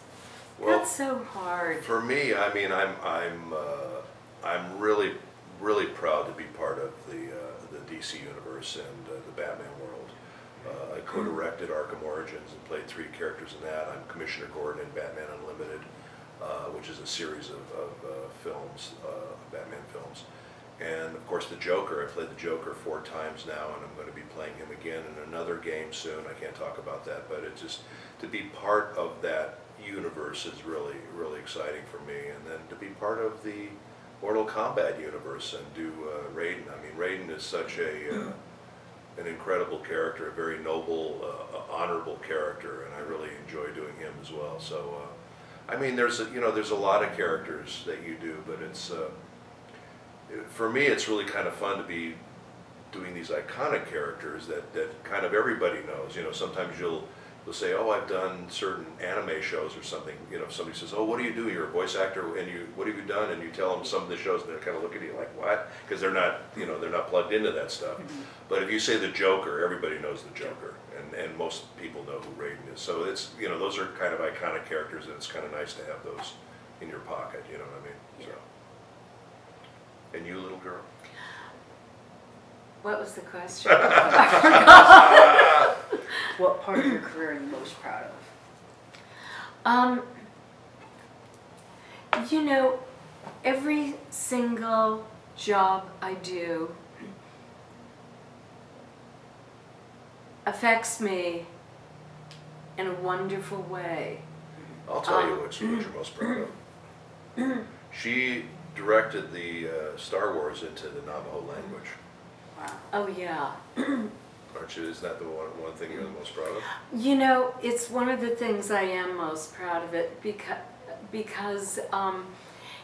Well, That's so hard. For me, I mean, I'm, I'm, uh, I'm really, really proud to be part of the, uh, the DC universe and uh, the Batman world. Co-directed Arkham Origins and played three characters in that. I'm Commissioner Gordon in Batman Unlimited, uh, which is a series of, of uh, films, uh, Batman films. And of course, the Joker, I played the Joker four times now, and I'm going to be playing him again in another game soon. I can't talk about that, but it's just, to be part of that universe is really, really exciting for me. And then to be part of the Mortal Kombat universe and do uh, Raiden. I mean, Raiden is such a, uh, an incredible character, a very noble, uh, honorable character, and I really enjoy doing him as well. So, uh, I mean, there's, a, you know, there's a lot of characters that you do, but it's, uh, for me, it's really kind of fun to be doing these iconic characters that, that kind of everybody knows. You know, sometimes you'll, you'll say, oh, I've done certain anime shows or something. You know, somebody says, oh, what do you do? You're a voice actor, and you, what have you done? And you tell them some of the shows, and they're kind of looking at you like, what? Because they're not, you know, they're not plugged into that stuff. Mm-hmm. But if you say the Joker, everybody knows the Joker, and, and most people know who Raiden is. So it's, you know, those are kind of iconic characters, and it's kind of nice to have those in your pocket, you know what I mean? So. And you, little girl? What was the question? What part of your career are you most proud of? Um, you know, every single job I do affects me in a wonderful way. I'll tell you Um, what's what you're most proud of. She directed the uh, Star Wars into the Navajo language. Wow. Oh, yeah. Aren't you? Isn't that the one, one thing you're the most proud of? You know, it's one of the things I am most proud of it because because um,